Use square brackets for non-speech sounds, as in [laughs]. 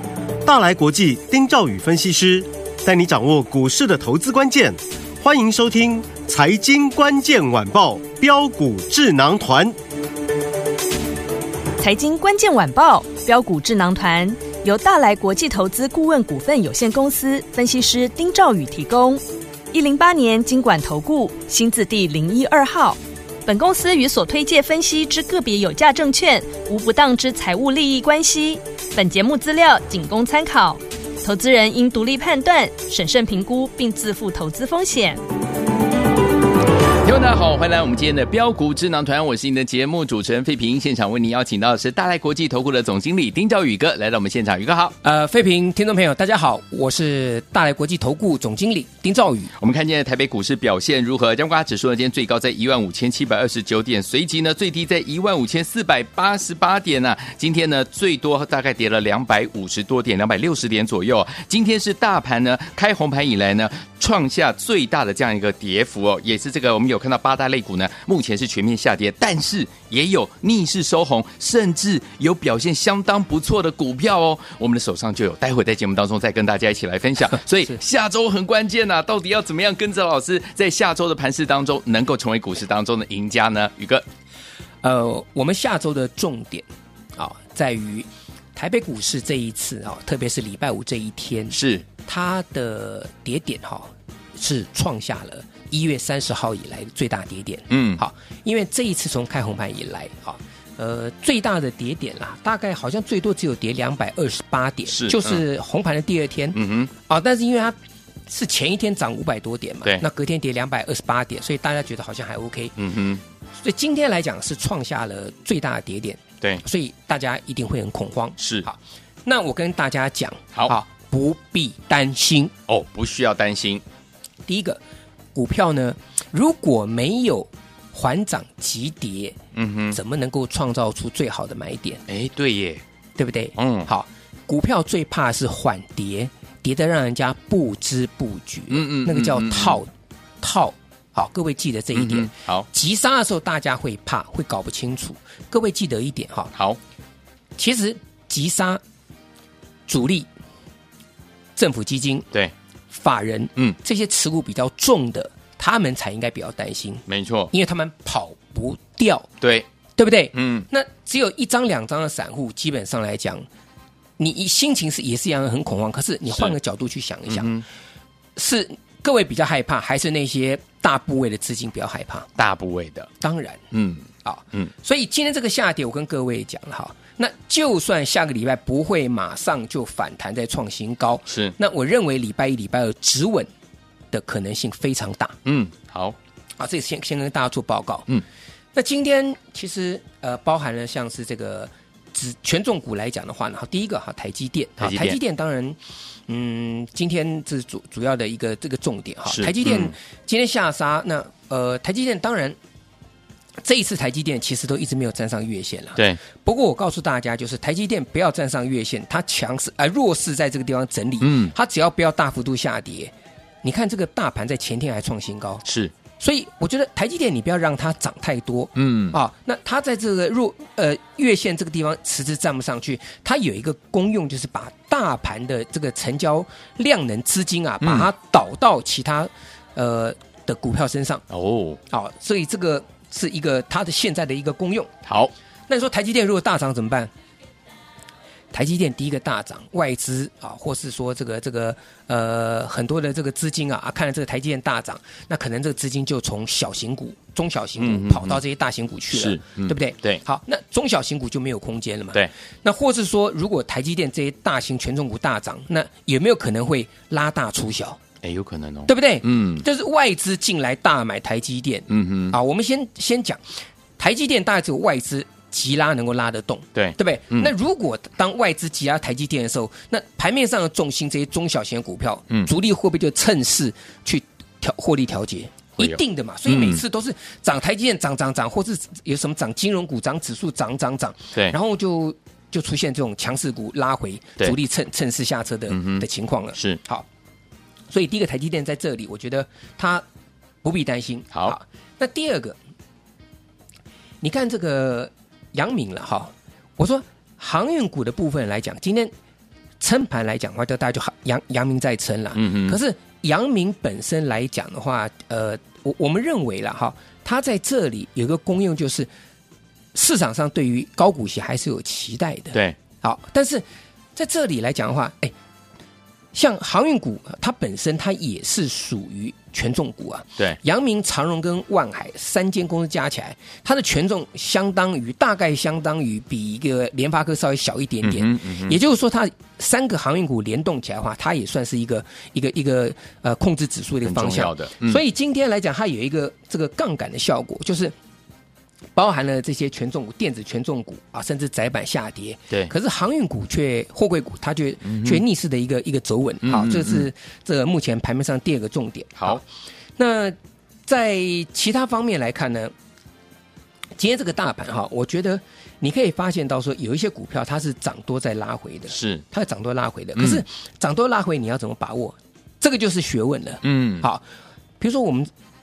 大来国际丁兆宇分析师带你掌握股市的投资关键。欢迎收听《财经关键晚报》标股智囊团。财经关键晚报标股智囊团由大来国际投资顾问股份有限公司分析师丁兆宇提供。一零八年经管投顾新字第零一二号。本公司与所推介分析之个别有价证券无不当之财务利益关系。本节目资料仅供参考，投资人应独立判断、审慎评估并自负投资风险。听众大家好，欢迎来我们今天的标股智囊团，我是你的节目主持人费平。现场为您邀请到的是大来国际投顾的总经理丁兆宇哥来到我们现场，宇哥好。呃，废评听众朋友，大家好，我是大来国际投顾总经理丁兆宇。我们看见台北股市表现如何？加权指数呢，今天最高在15,729点，随即呢最低在15,488点呢、今天呢最多大概跌了250多点，260点左右。今天是大盘呢开红盘以来呢创下最大的这样一个跌幅哦，也是这个我们有看到八大类股呢目前是全面下跌，但是也有逆势收红，甚至有表现相当不错的股票哦。我们的手上就有，待会在节目当中再跟大家一起来分 [laughs] 享。所以下周很关键呐、啊到底要怎么样跟着老师在下周的盘市当中能够成为股市当中的赢家呢？宇哥，呃，我们下周的重点啊、在于台北股市这一次啊、特别是礼拜五这一天，是它的跌点哈、是创下了一月三十号以来的最大跌点。嗯好，因为这一次从开红盘以来啊、呃，最大的跌点啦，大概好像最多只有跌两百二十八点，是就是红盘的第二天。嗯哼，啊，但是因为它是前一天涨五百多点嘛，对那隔天跌两百二十八点，所以大家觉得好像还 OK，嗯哼，所以今天来讲是创下了最大的跌点，对，所以大家一定会很恐慌。是好，那我跟大家讲，啊好不必担心。哦，不需要担心，第一个，股票呢如果没有缓涨急跌，嗯哼，怎么能够创造出最好的买点？哎，对耶，对不对？嗯好，股票最怕是缓跌，跌得让人家不知不觉，嗯嗯嗯那个叫嗯嗯套套。好，各位记得这一点。嗯哼好，急杀的时候，大家会怕，会搞不清楚。各位记得一点哈，好，其实急杀、主力、政府基金、对，法人，嗯，这些持股比较重的，他们才应该比较担心，没错，因为他们跑不掉，对，对不对？嗯，那只有一张两张的散户，基本上来讲，你一心情是也是一样很恐慌。可是你换个角度去想一想，嗯哼是各位比较害怕，还是那些大部位的资金比较害怕？大部位的，当然嗯，啊，嗯，所以今天这个下跌，我跟各位讲了哈，那就算下个礼拜不会马上就反弹再创新高，是，那我认为礼拜一、礼拜二止稳的可能性非常大。嗯，好，啊，这先先跟大家做报告。嗯，那今天其实呃包含了像是这个指权重股来讲的话呢，好，第一个哈台积电，台好积电台积电当然。嗯，今天这是主主要的一个这个重点哈是，台积电嗯今天下杀，那呃，台积电当然这一次台积电其实都一直没有站上月线了，对，不过我告诉大家，就是台积电不要站上月线，它强势啊、弱势在这个地方整理，嗯它只要不要大幅度下跌，你看这个大盘在前天还创新高，是，所以我觉得台积电你不要让它涨太多。嗯，啊，那它在这个弱呃月线这个地方迟迟站不上去，它有一个功用，就是把大盘的这个成交量能资金啊，把它导到其他呃的股票身上哦，啊，所以这个是一个它的现在的一个功用。好，那你说台积电如果大涨怎么办？台积电第一个大涨，外资啊，或是说这个这个呃很多的这个资金啊啊，看了这个台积电大涨，那可能这个资金就从小型股、中小型嗯嗯股跑到这些大型股去了，是嗯对不对？对好，那中小型股就没有空间了嘛？对。那或是说，如果台积电这些大型权重股大涨，那有没有可能会拉大出小，哎，有可能哦，对，不对？嗯，就是外资进来大买台积电，嗯哼，啊，我们先先讲台积电，大概只有外资急拉能够拉得动，对对不对？嗯那如果当外资急拉台积电的时候，那盘面上的重心这些中小型的股票，嗯主力会不会就趁势去调获利调节？会一有嗯定的嘛，所以每次都是涨台积电涨涨涨，或是有什么涨金融股涨指数涨涨涨，对，然后就就出现这种强势股拉回，哎对主力趁趁势下车的、嗯哼的情况了。是好，所以第一个台积电在这里，我觉得它不必担心。好，那第二个，你看这个杨敏了哈，我说航运股的部分来讲，今天撑盘来讲的话，就大家就杨杨明在撑了。嗯可哼，是阳明本身来讲的话，呃，我我们认为了哈，它在这里有一个功用，就是市场上对于高股息还是有期待的。，对，好，但是在这里来讲的话，哎，像航运股它本身它也是属于权重股啊。对，阳明、长荣跟万海三间公司加起来，它的权重相当于大概相当于比一个联发科稍微小一点点。嗯哼嗯哼也就是说，它三个航运股联动起来的话，它也算是一个一个一个呃控制指数的一个很方重要向。的，嗯所以今天来讲，它有一个这个杠杆的效果，就是包含了这些权重股、电子权重股啊，甚至窄板下跌。对，可是航运股却货柜股，它却却逆势的一个一个走稳。嗯好，嗯这是这个目前盘面上第二个重点。好，那在其他方面来看呢，今天这个大盘哈，我觉得你可以发现到说，有一些股票它是涨多再拉回的，是，它涨多拉回的。嗯可是涨多拉回你要怎么把握？这个就是学问了。嗯，好，比如说我们